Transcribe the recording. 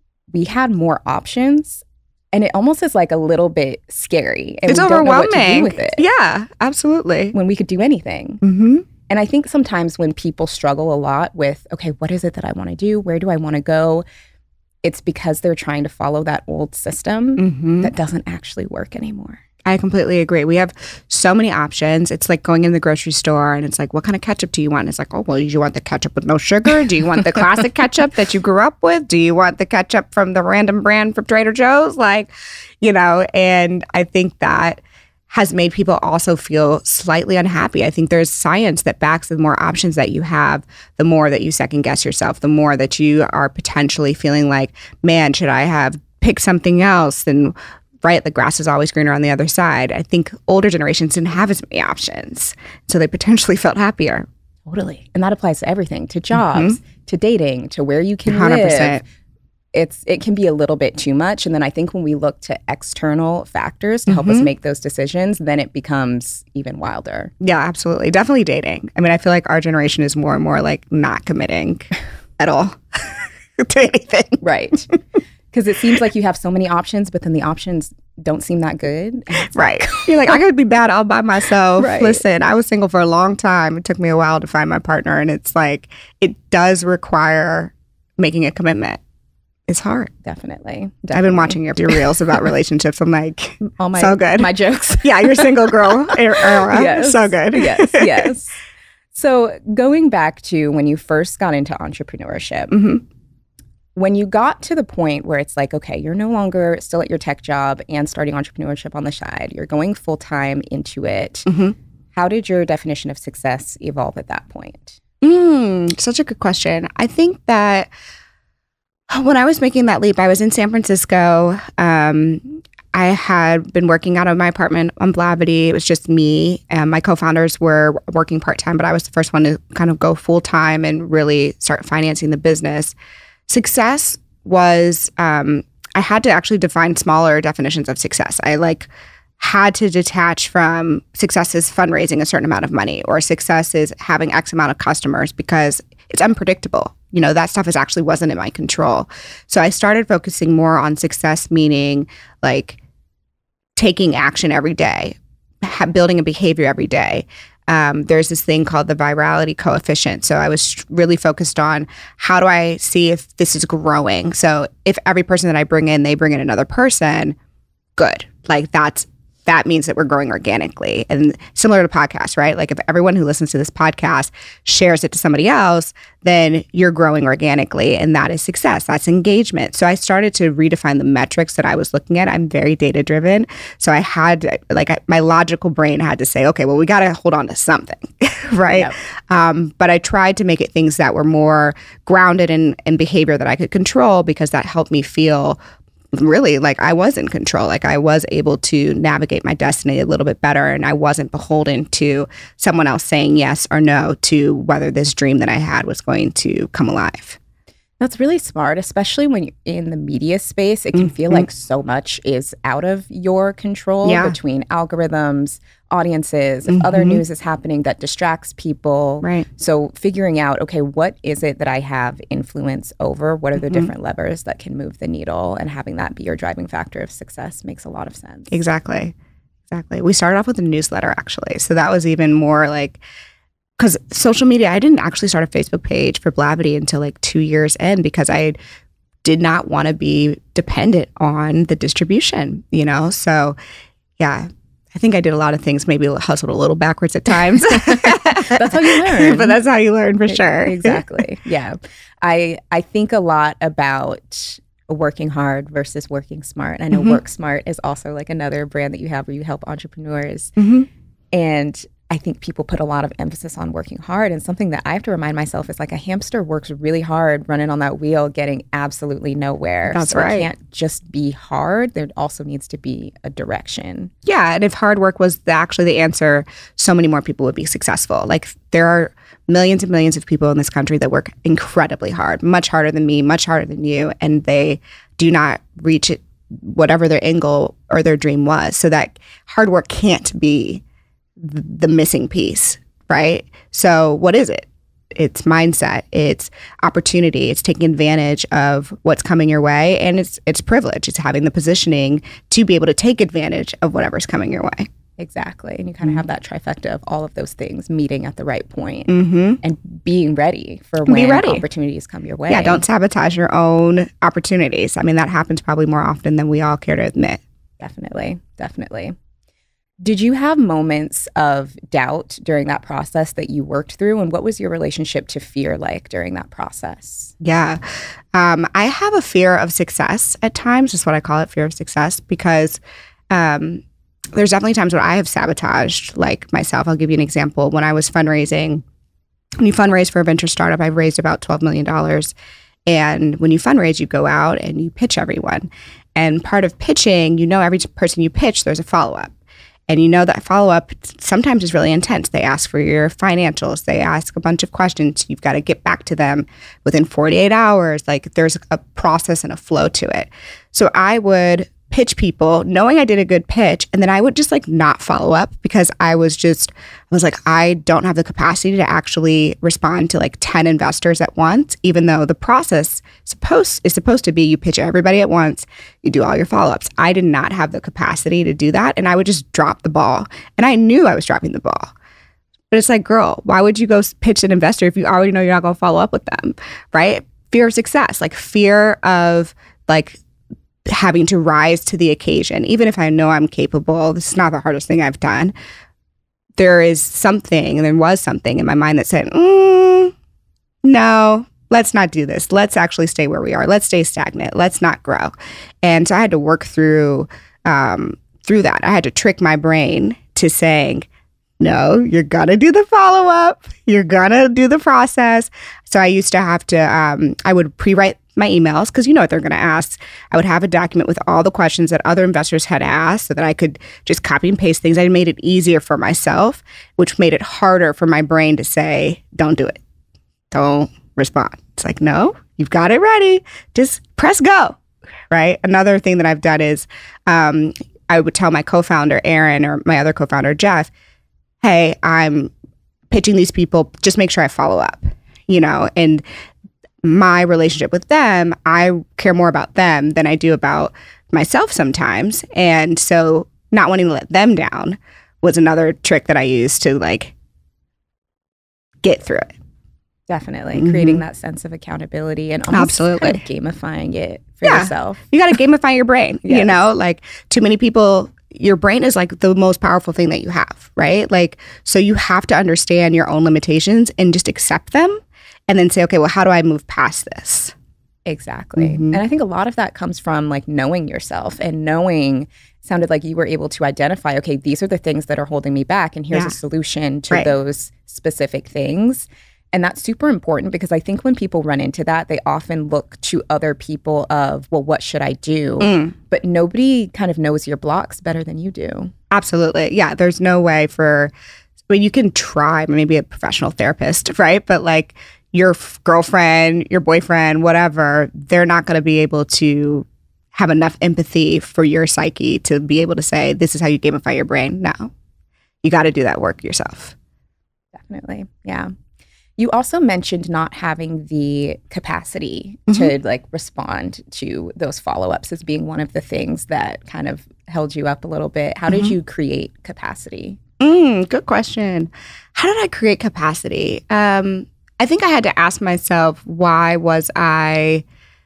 we had more options and it almost is like a little bit scary. And it's overwhelming. with it. Yeah, absolutely. When we could do anything. Mm-hmm. And I think sometimes when people struggle a lot with, okay, what is it that I want to do? Where do I want to go? It's because they're trying to follow that old system mm-hmm. that doesn't actually work anymore. I completely agree. We have so many options. It's like going in the grocery store and it's like, what kind of ketchup do you want? And It's like, oh, well, do you want the ketchup with no sugar? Do you want the classic ketchup that you grew up with? Do you want the ketchup from the random brand from Trader Joe's? Like, you know, and I think that has made people also feel slightly unhappy. I think there's science that backs the more options that you have, the more that you second guess yourself, the more that you are potentially feeling like, man, should I have picked something else? And right, the grass is always greener on the other side. I think older generations didn't have as many options. So they potentially felt happier. Totally. And that applies to everything to jobs, mm-hmm. to dating, to where you can 100%. live it's it can be a little bit too much. And then i think when we look to external factors to mm-hmm. help us mm-hmm. make those decisions then it becomes even wilder. Yeah absolutely. Definitely dating. I mean i feel like our generation is more and more like not committing at all to anything. Right. Because it seems like you have so many options but then the options don't seem that good. Right like, you're like i could be bad all by myself. Right. listen i was single for a long time. It took me a while to find my partner and it's like it does require making a commitment it's hard. Definitely, definitely. I've been watching your, your reels about relationships. I'm like, all my so good. My jokes. yeah, you're single girl era. Yes. So good. yes. Yes. So going back to when you first got into entrepreneurship, mm-hmm. when you got to the point where it's like, okay, you're no longer still at your tech job and starting entrepreneurship on the side. You're going full time into it. Mm-hmm. How did your definition of success evolve at that point? Mm, such a good question. I think that when I was making that leap, I was in San Francisco. Um, I had been working out of my apartment on Blavity. It was just me, and my co-founders were working part time, but I was the first one to kind of go full time and really start financing the business. Success was um, I had to actually define smaller definitions of success. I like had to detach from success is fundraising a certain amount of money or success is having X amount of customers because it's unpredictable you know, that stuff is actually wasn't in my control. So I started focusing more on success, meaning like taking action every day, ha- building a behavior every day. Um, there's this thing called the virality coefficient. So I was really focused on how do I see if this is growing. So if every person that I bring in, they bring in another person, good. Like that's that means that we're growing organically. And similar to podcasts, right? Like if everyone who listens to this podcast shares it to somebody else, then you're growing organically. And that is success. That's engagement. So I started to redefine the metrics that I was looking at. I'm very data driven. So I had, like, my logical brain had to say, okay, well, we got to hold on to something, right? Yep. Um, but I tried to make it things that were more grounded in, in behavior that I could control because that helped me feel really like I was in control. Like I was able to navigate my destiny a little bit better and I wasn't beholden to someone else saying yes or no to whether this dream that I had was going to come alive. That's really smart, especially when you're in the media space. It can mm-hmm. feel like so much is out of your control yeah. between algorithms, audiences, if mm-hmm. other news is happening that distracts people. Right. So figuring out, okay, what is it that I have influence over? What are the mm-hmm. different levers that can move the needle? And having that be your driving factor of success makes a lot of sense. Exactly. Exactly. We started off with a newsletter actually. So that was even more like because social media, I didn't actually start a Facebook page for Blavity until like two years in because I did not want to be dependent on the distribution, you know? So, yeah, I think I did a lot of things, maybe hustled a little backwards at times. that's how you learn. but that's how you learn for sure. exactly. Yeah. I I think a lot about working hard versus working smart. I know mm-hmm. Work Smart is also like another brand that you have where you help entrepreneurs. Mm-hmm. And I think people put a lot of emphasis on working hard. And something that I have to remind myself is like a hamster works really hard running on that wheel, getting absolutely nowhere. That's so right. It can't just be hard. There also needs to be a direction. Yeah. And if hard work was the, actually the answer, so many more people would be successful. Like there are millions and millions of people in this country that work incredibly hard, much harder than me, much harder than you, and they do not reach it, whatever their end goal or their dream was. So that hard work can't be the missing piece, right? So, what is it? It's mindset, it's opportunity, it's taking advantage of what's coming your way, and it's it's privilege. It's having the positioning to be able to take advantage of whatever's coming your way. Exactly. And you kind of have that trifecta of all of those things meeting at the right point mm-hmm. and being ready for when ready. opportunities come your way. Yeah, don't sabotage your own opportunities. I mean, that happens probably more often than we all care to admit. Definitely. Definitely. Did you have moments of doubt during that process that you worked through? And what was your relationship to fear like during that process? Yeah. Um, I have a fear of success at times, just what I call it fear of success, because um, there's definitely times when I have sabotaged like myself. I'll give you an example. When I was fundraising, when you fundraise for a venture startup, I've raised about $12 million. And when you fundraise, you go out and you pitch everyone. And part of pitching, you know, every person you pitch, there's a follow up. And you know that follow up sometimes is really intense. They ask for your financials, they ask a bunch of questions. You've got to get back to them within 48 hours. Like there's a process and a flow to it. So I would pitch people knowing I did a good pitch and then I would just like not follow up because I was just I was like I don't have the capacity to actually respond to like 10 investors at once even though the process supposed is supposed to be you pitch everybody at once you do all your follow-ups. I did not have the capacity to do that and I would just drop the ball and I knew I was dropping the ball. But it's like girl why would you go pitch an investor if you already know you're not going to follow up with them right? Fear of success like fear of like having to rise to the occasion, even if I know I'm capable. This is not the hardest thing I've done. There is something, and there was something in my mind that said, mm, no, let's not do this. Let's actually stay where we are. Let's stay stagnant. Let's not grow. And so I had to work through um, through that. I had to trick my brain to saying, no, you're gonna do the follow up. You're gonna do the process. So I used to have to. Um, I would pre-write my emails because you know what they're going to ask. I would have a document with all the questions that other investors had asked so that I could just copy and paste things. I made it easier for myself, which made it harder for my brain to say, don't do it. Don't respond. It's like, no, you've got it ready. Just press go. Right. Another thing that I've done is um, I would tell my co founder, Aaron, or my other co founder, Jeff, hey, I'm pitching these people. Just make sure I follow up you know, and my relationship with them, I care more about them than I do about myself sometimes. And so not wanting to let them down was another trick that I used to like get through it. Definitely. Mm-hmm. Creating that sense of accountability and Absolutely. Kind of gamifying it for yeah. yourself. You got to gamify your brain, yes. you know, like too many people your brain is like the most powerful thing that you have, right? Like, so you have to understand your own limitations and just accept them and then say, okay, well, how do I move past this? Exactly. Mhm. And I think a lot of that comes from like knowing yourself and knowing sounded like you were able to identify, okay, these are the things that are holding me back and here's Yeah. a solution to Right. those specific things. And that's super important because I think when people run into that, they often look to other people of, well, what should I do? Mm. But nobody kind of knows your blocks better than you do. Absolutely. Yeah. There's no way for, I mean, you can try, maybe a professional therapist, right? But like your f- girlfriend, your boyfriend, whatever, they're not going to be able to have enough empathy for your psyche to be able to say, this is how you gamify your brain. No, you got to do that work yourself. Definitely. Yeah. You also mentioned not having the capacity to like respond to those follow ups as being one of the things that kind of held you up a little bit. How did Mhm. you create capacity? Mm, good question. How did I create capacity? Um, I think I had to ask myself why was I